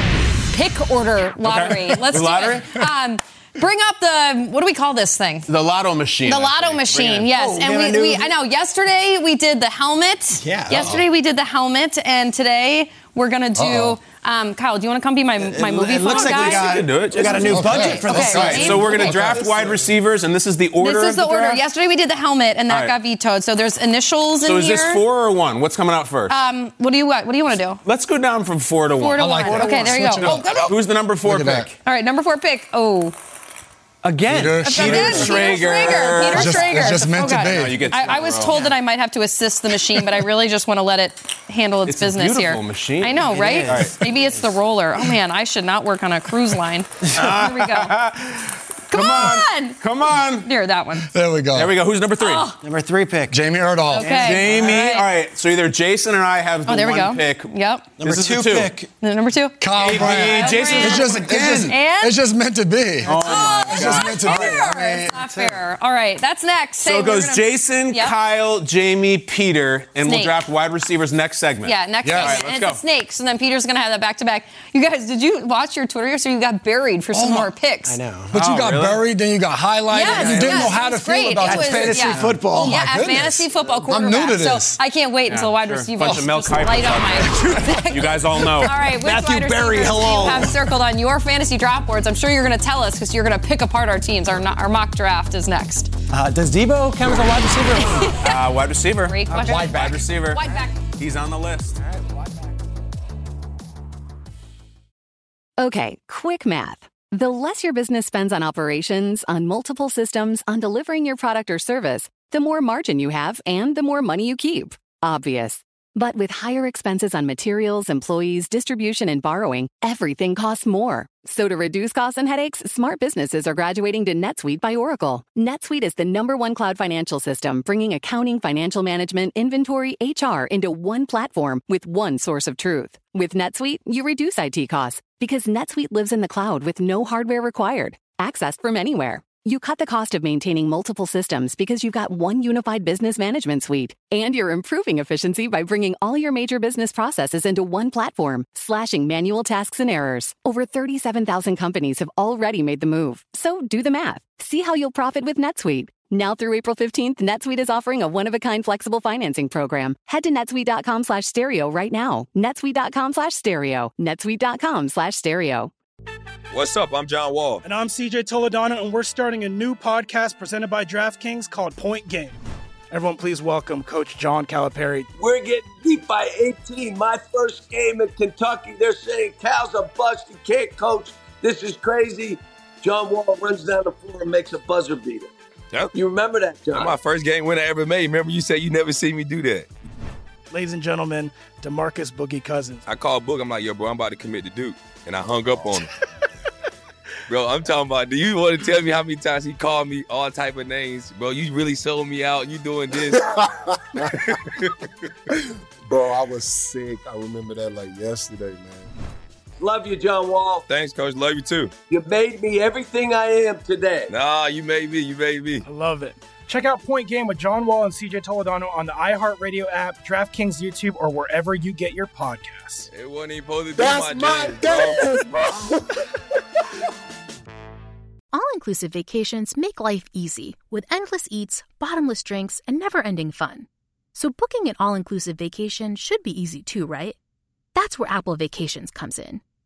Pick Order Lottery. Let's The do it. Um, bring up the, what do we call this thing? The lotto machine. The I lotto machine, yes. Oh, and have a we, new- we, I know, yesterday we did the helmet. Yeah. Yesterday we did the helmet, and today we're going to do. Uh-oh. Um, Kyle, do you want to come be my, my movie it looks phone like guy? we got, can do it. we got a new Okay. budget for this Okay. Right, so we're going to Okay. draft wide receivers, and this is the order This is the, order. draft? Yesterday we did the helmet, and that All right. got vetoed. So there's initials So in is here. this four or one? What's coming out first? Um, what do you want? What do you want to do? Let's go down from four to Four one. to I like one. that. Okay, there you go. it up. Oh, Who's the number four Look pick? all right, number four pick. Oh, Again. Peter Again, Schrager. Peter Schrager. Peter It's just- Schrager. it's just oh, meant Oh, to be. No, you get two I, in I a was oh. told that I might have to assist the machine, but I really just want to let it handle its, It's a business here. beautiful machine. I know, It right? is. Maybe it's the roller. Oh man, I should not work on a cruise line. here we go. Come, on. Come on. Near that one. There we go. There we go. Who's number three? Oh. Number three pick. Jamie Erdahl. Okay. Jamie. All right. All right. So either Jason or I have oh, the Oh, there we one go. pick. Yep. Number This is two, two. pick. Number two. Kyle Hey, Brandt. Jason's It's just, it's, just, And? it's just meant to be. Oh, oh it's just meant to be. fair. I mean, it's not fair. All right, that's next. So Say it goes gonna- Jason, Yep. Kyle, Jamie, Peter, and we'll draft wide receivers next segment. Yeah, next Yes. segment. All right, let's and go. it's a snake. So then Peter's going to have that back to back. You guys, did you watch your Twitter yesterday? You got buried for some Oh more picks. I know. But you Oh, got really? buried, then you got highlighted, Yes, and you didn't yes, know how to was feel about It was- fantasy yeah. football. Oh, yeah, my at fantasy football I'm new to this. So I can't wait until the wide sure. receiver Bunch of Mel just light up my. You guys all know. All right, which Matthew wide Berry, hello. you have circled on your fantasy draft boards? I'm sure you're going to tell us because you're going to pick apart our teams. Our, our mock draft is next. Uh, does Deebo count as a wide receiver? Uh, wide receiver. Great question. Wide, wide receiver. Wide back. He's on the list. Okay, quick math. The less your business spends on operations, on multiple systems, on delivering your product or service, the more margin you have and the more money you keep. Obvious. But with higher expenses on materials, employees, distribution, and borrowing, everything costs more. So to reduce costs and headaches, smart businesses are graduating to NetSuite by Oracle. NetSuite is the number one cloud financial system, bringing accounting, financial management, inventory, HR into one platform with one source of truth. With NetSuite, you reduce IT costs because NetSuite lives in the cloud with no hardware required, accessed from anywhere. You cut the cost of maintaining multiple systems because you've got one unified business management suite. And you're improving efficiency by bringing all your major business processes into one platform, slashing manual tasks and errors. Over 37,000 companies have already made the move. So do the math. See how you'll profit with NetSuite. Now through April 15th, NetSuite is offering a one-of-a-kind flexible financing program. Head to netsuite.com slash stereo right now. netsuite.com slash stereo. netsuite.com slash stereo. What's up? I'm John Wall. And I'm CJ Toledano, and we're starting a new podcast presented by DraftKings called Point Game. Everyone, please welcome Coach John Calipari. We're getting beat by 18. My first game in Kentucky, they're saying Cal's a bust. He can't coach. This is crazy. John Wall runs down the floor and makes a buzzer beater. Yep. You remember that, John? That's my first game winner I ever made. Remember, you said you never see me do that. Ladies and gentlemen, Demarcus Boogie Cousins. I called Book. I'm like, yo, bro, I'm about to commit to Duke. And I hung up on him. bro, I'm talking about, do you want to tell me how many times he called me all type of names? Bro, you really sold me out. You doing this. Bro, I was sick. I remember that like yesterday, man. Love you, John Wall. Thanks, Coach. Love you too. You made me everything I am today. Nah, you made me. You made me. I love it. Check out Point Game with John Wall and CJ Toledano on the iHeartRadio app, DraftKings YouTube, or wherever you get your podcasts. It wasn't even supposed to be That's my, my day. day. All inclusive vacations make life easy with endless eats, bottomless drinks, and never ending fun. So, booking an all inclusive vacation should be easy too, right? That's where Apple Vacations comes in.